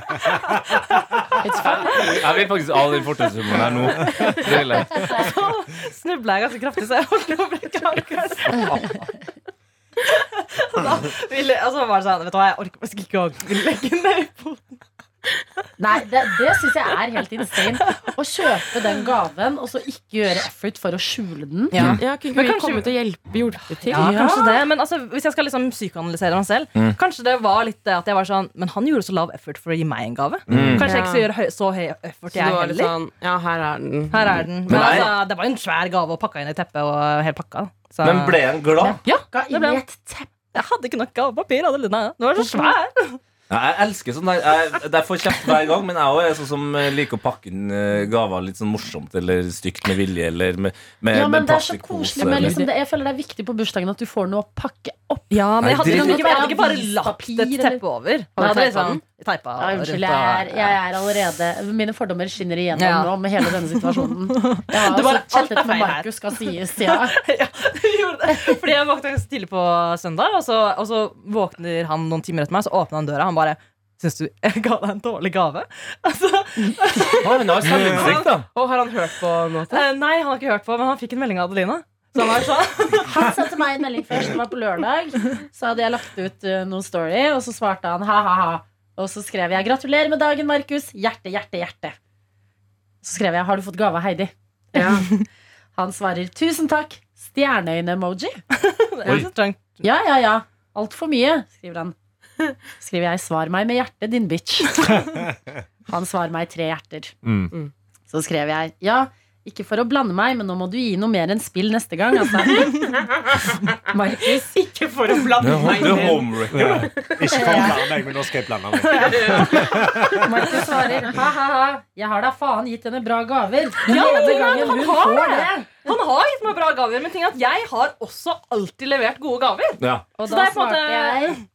Jeg vil faktisk av den fortaushumoren her nå. Det vil jeg. Så snubla jeg ganske kraftig, så jeg holdt på å brekke ankelen. Og da ville, og så var det sånn Vet du hva, jeg orker faktisk ikke å legge ned i poten. Nei, det, det syns jeg er helt insane. Å kjøpe den gaven og så ikke gjøre effort for å skjule den. Ja. Ja, kunne ikke Men vi kanskje- kommet og hjelpe, hjulpet til? Ja, kanskje det, men altså, hvis jeg skal liksom psykoanalysere meg selv Mm. Kanskje det var litt det at jeg var sånn Men han gjorde så lav effort for å gi meg en gave Mm. Kanskje jeg ikke skal Ja. gjøre høy, så liksom høy effort Så jeg du var litt heller sånn Ja, her er den. Her er den Men men, nei. altså, Det var jo en svær gave og pakka inn i teppet og hele pakka da. så, Men ble han glad? Ja, Ga det inn ble i han et teppe. Eh, Jeg hadde ikke nok gavepapir, Adelina Det var så svær Ja, jeg elsker sånn der. Jeg, jeg får kjeft hver gang, men jeg også er sånn som eh, liker å pakke inn eh, gaver litt sånn morsomt eller stygt med vilje eller med, med, Ja, men med det er så plastikkpose, koselig med eller- liksom, det, Jeg føler det er viktig på bursdagen at du får noe å pakke opp. Ja, men Nei, jeg hadde, det- liksom ikke, jeg hadde ikke bare lagt Avispapir, et eller- teppe over Hadde Jeg hadde du teipet liksom Teipa Ja, unnskyld, jeg rundt er, og- jeg er allerede Mine fordommer skinner igjennom Ja. nå med hele denne situasjonen. Jeg har Det var også alt er chattet med feil her. Markus, skal sies. Ja. ja, vi gjorde det. Fordi jeg våkna ganske tidlig på søndag, og så, og så våkner han noen timer etter meg, så åpner han døra. Han bare Syns du jeg ga deg en dårlig gave? Altså, Å, men det var selvinnsikt, da. Og har han hørt på nå? eh, nei, han har ikke hørt på, men han fikk en melding av Adelina. Så han var sånn Han sendte meg en melding først, det var på lørdag. Så hadde jeg lagt ut uh, noen story, og så svarte han ha-ha-ha. Og så skrev jeg 'Gratulerer med dagen, Markus'. Hjerte, hjerte, hjerte. Så skrev jeg 'Har du fått gave av Heidi?' Ja. Han svarer 'Tusen takk'. Stjerneøyne-emoji. det er så trangt. Ja, ja, ja. Altfor mye, skriver han. Skriver jeg 'Svar meg med hjertet, din bitch'. Han svarer meg tre hjerter. Mm. Mm. Så skrev jeg 'Ja, ikke for å blande meg, men nå må du gi noe mer enn spill neste gang', altså. Markus. Ikke for å blande meg Det er inn. homewrecker. Ja. Ikke for å blande meg, men nå skal jeg blande meg. Markus svarer ha-ha-ha, jeg har da faen gitt henne bra gaver. Den men ene det er gangen han hun har får det. det. Han har gitt meg bra gaver, men ting er at jeg har også alltid levert gode gaver. Ja. Og Så da det er på en svarte måte- jeg